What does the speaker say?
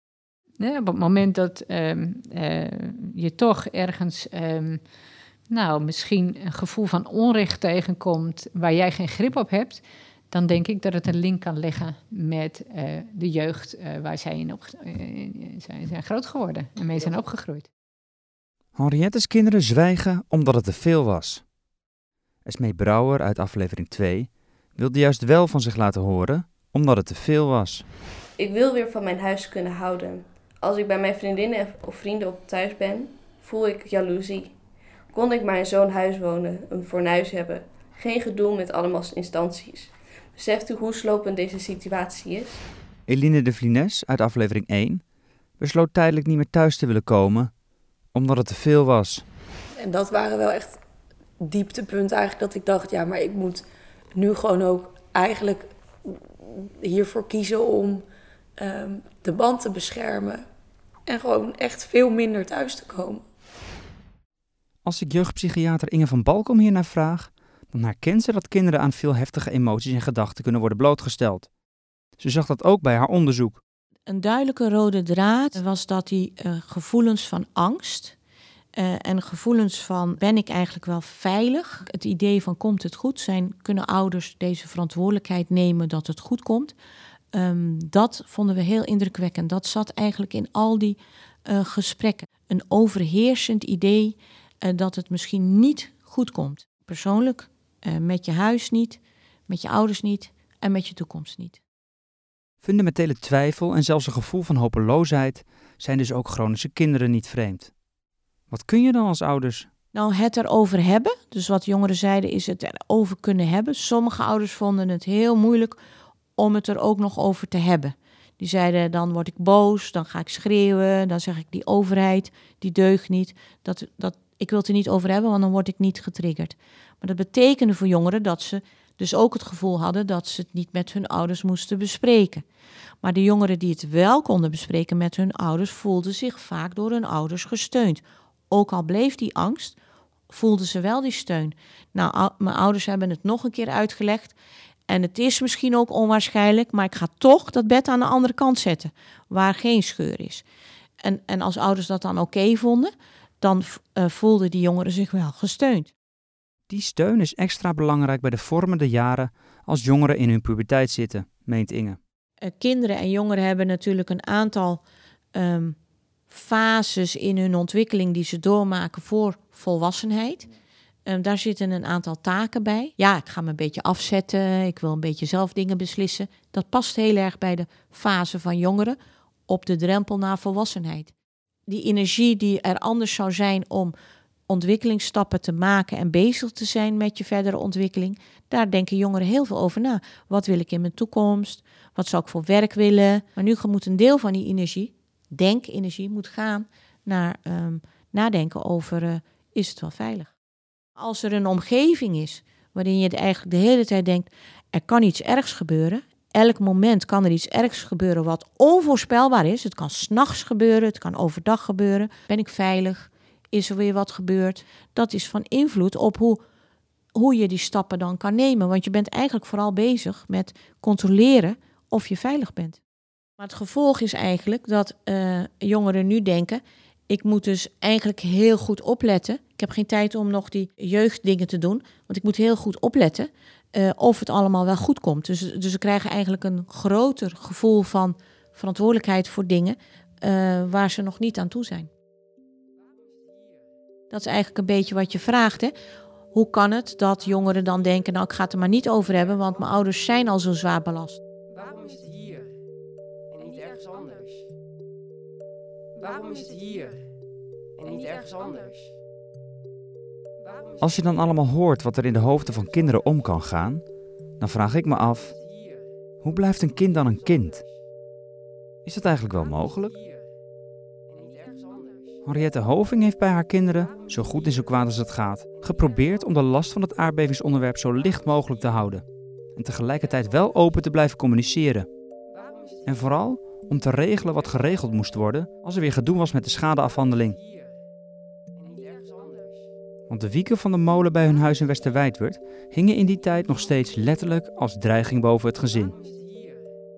Nee, op het moment dat um, uh, je toch ergens, um, nou, misschien een gevoel van onrecht tegenkomt waar jij geen grip op hebt, dan denk ik dat het een link kan leggen met uh, de jeugd uh, waar zij in op, zijn, zijn groot geworden en mee zijn opgegroeid. Henriette's kinderen zwijgen omdat het te veel was. Esmee Brouwer uit aflevering 2 wilde juist wel van zich laten horen omdat het te veel was. Ik wil weer van mijn huis kunnen houden. Als ik bij mijn vriendinnen of vrienden op thuis ben, voel ik jaloezie. Kon ik maar in zo'n huis wonen, een fornuis hebben, geen gedoe met allemaal instanties. Beseft u hoe slopend deze situatie is? Eline de Vlines uit aflevering 1 besloot tijdelijk niet meer thuis te willen komen, omdat het te veel was. En dat waren wel echt dieptepunten eigenlijk, dat ik dacht, ja, maar ik moet nu gewoon ook eigenlijk hiervoor kiezen om um, de band te beschermen en gewoon echt veel minder thuis te komen. Als ik jeugdpsychiater Inge van Balkom hiernaar vraag, dan herkent ze dat kinderen aan veel heftige emoties en gedachten kunnen worden blootgesteld. Ze zag dat ook bij haar onderzoek. Een duidelijke rode draad was dat die uh, gevoelens van angst uh, en gevoelens van ben ik eigenlijk wel veilig, het idee van komt het goed zijn, kunnen ouders deze verantwoordelijkheid nemen dat het goed komt. Um, dat vonden we heel indrukwekkend. Dat zat eigenlijk in al die uh, gesprekken. Een overheersend idee uh, dat het misschien niet goed komt. Persoonlijk, uh, met je huis niet, met je ouders niet en met je toekomst niet. Fundamentele twijfel en zelfs een gevoel van hopeloosheid zijn dus ook chronische kinderen niet vreemd. Wat kun je dan als ouders? Nou, het erover hebben. Dus wat jongeren zeiden is het erover kunnen hebben. Sommige ouders vonden het heel moeilijk om het er ook nog over te hebben. Die zeiden, dan word ik boos, dan ga ik schreeuwen, dan zeg ik die overheid, die deugt niet. Dat, dat, ik wil het er niet over hebben, want dan word ik niet getriggerd. Maar dat betekende voor jongeren dat ze dus ook het gevoel hadden dat ze het niet met hun ouders moesten bespreken. Maar de jongeren die het wel konden bespreken met hun ouders, voelden zich vaak door hun ouders gesteund. Ook al bleef die angst, voelden ze wel die steun. Nou, mijn ouders hebben het nog een keer uitgelegd. En het is misschien ook onwaarschijnlijk, maar ik ga toch dat bed aan de andere kant zetten, waar geen scheur is. En, en als ouders dat dan oké vonden, dan uh, voelden die jongeren zich wel gesteund. Die steun is extra belangrijk bij de vormende jaren als jongeren in hun puberteit zitten, meent Inge. Uh, kinderen en jongeren hebben natuurlijk een aantal um, fases in hun ontwikkeling die ze doormaken voor volwassenheid. Um, daar zitten een aantal taken bij. Ja, ik ga me een beetje afzetten. Ik wil een beetje zelf dingen beslissen. Dat past heel erg bij de fase van jongeren. op de drempel naar volwassenheid. Die energie die er anders zou zijn om ontwikkelingsstappen te maken en bezig te zijn met je verdere ontwikkeling, daar denken jongeren heel veel over na. Wat wil ik in mijn toekomst? Wat zou ik voor werk willen? Maar nu moet een deel van die energie, denkenergie, moet gaan naar um, nadenken over uh, is het wel veilig? Als er een omgeving is waarin je eigenlijk de hele tijd denkt er kan iets ergs gebeuren. Elk moment kan er iets ergs gebeuren wat onvoorspelbaar is. Het kan s'nachts gebeuren, het kan overdag gebeuren. Ben ik veilig? Is er weer wat gebeurd? Dat is van invloed op hoe, hoe je die stappen dan kan nemen. Want je bent eigenlijk vooral bezig met controleren of je veilig bent. Maar het gevolg is eigenlijk dat uh, jongeren nu denken: ik moet dus eigenlijk heel goed opletten. Ik heb geen tijd om nog die jeugddingen te doen, want ik moet heel goed opletten uh, of het allemaal wel goed komt. Dus, dus ze krijgen eigenlijk een groter gevoel van verantwoordelijkheid voor dingen uh, waar ze nog niet aan toe zijn. Dat is eigenlijk een beetje wat je vraagt. Hè? Hoe kan het dat jongeren dan denken, nou ik ga het er maar niet over hebben, want mijn ouders zijn al zo zwaar belast. Waarom is het hier en niet ergens anders? Als je dan allemaal hoort wat er in de hoofden van kinderen om kan gaan, dan vraag ik me af: hoe blijft een kind dan een kind? Is dat eigenlijk wel mogelijk? Henriette Hoving heeft bij haar kinderen, zo goed en zo kwaad als het gaat, geprobeerd om de last van het aardbevingsonderwerp zo licht mogelijk te houden. En tegelijkertijd wel open te blijven communiceren. En vooral om te regelen wat geregeld moest worden als er weer gedoe was met de schadeafhandeling. Want de wieken van de molen bij hun huis in Westerwijdwerd hingen in die tijd nog steeds letterlijk als dreiging boven het gezin.